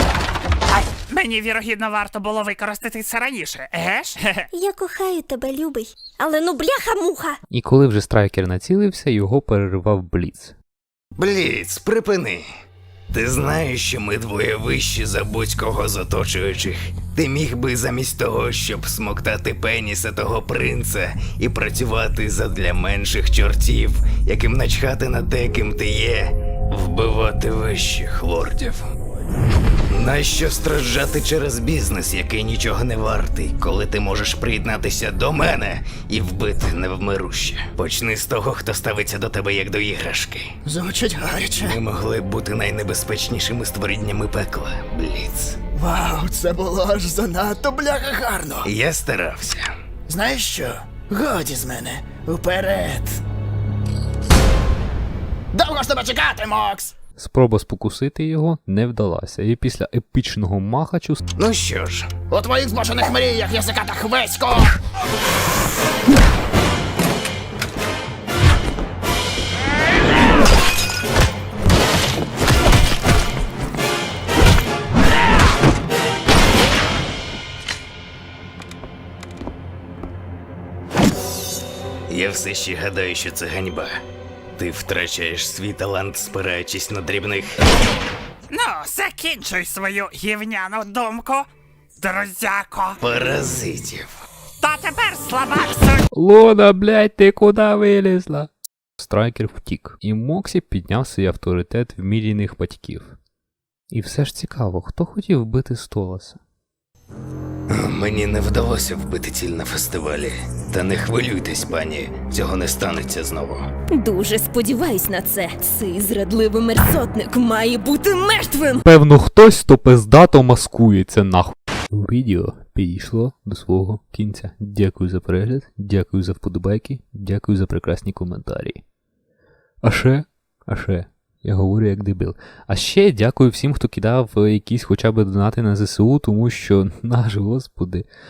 Ай, мені вірогідно варто було використати це раніше, еге ж? Я кохаю тебе, любий. Але ну бляха-муха. І коли вже страйкер націлився, його переривав Бліц. Бліц, припини. Ти знаєш, що ми двоє вищі за будь-кого з оточуючих. Ти міг би замість того, щоб смоктати пеніса того принца і працювати задля менших чортів, яким начхати на те, ким ти є, вбивати вищих лордів. Нащо страждати через бізнес, який нічого не вартий, коли ти можеш приєднатися до мене і вбити невмируще? Почни з того, хто ставиться до тебе як до іграшки. Звучить гаряче. Ми могли б бути найнебезпечнішими створіннями пекла, Бліц. Вау, це було аж занадто бляха гарно. Я старався. Знаєш що? Годі з мене. Уперед. Довго ж тебе чекати, Мокс! Спроба спокусити його не вдалася, і після епічного махачу Ну що ж, У твоїх збочених мріях язика та хвесько! я все ще гадаю, що це ганьба. Ти втрачаєш свій талант, спираючись на дрібних. ну, закінчуй свою гівняну думку, друзяко. Паразитів. Та тепер слаба су... Лона, блядь, ти куди вилізла? Страйкер втік, і Моксі підняв свій авторитет в мірійних батьків. І все ж цікаво, хто хотів вбити Столаса? Мені не вдалося вбити ціль на фестивалі. Та не хвилюйтесь, пані, цього не станеться знову. Дуже сподіваюсь на це. Цей зрадливий мерзотник має бути мертвим. Певно, хтось то пиздато маскується нахуй. Відео підійшло до свого кінця. Дякую за перегляд, дякую за вподобайки, дякую за прекрасні коментарі. А ще, а ще, я говорю як дебіл. А ще дякую всім, хто кидав е, якісь хоча б донати на ЗСУ, тому що, наш господи,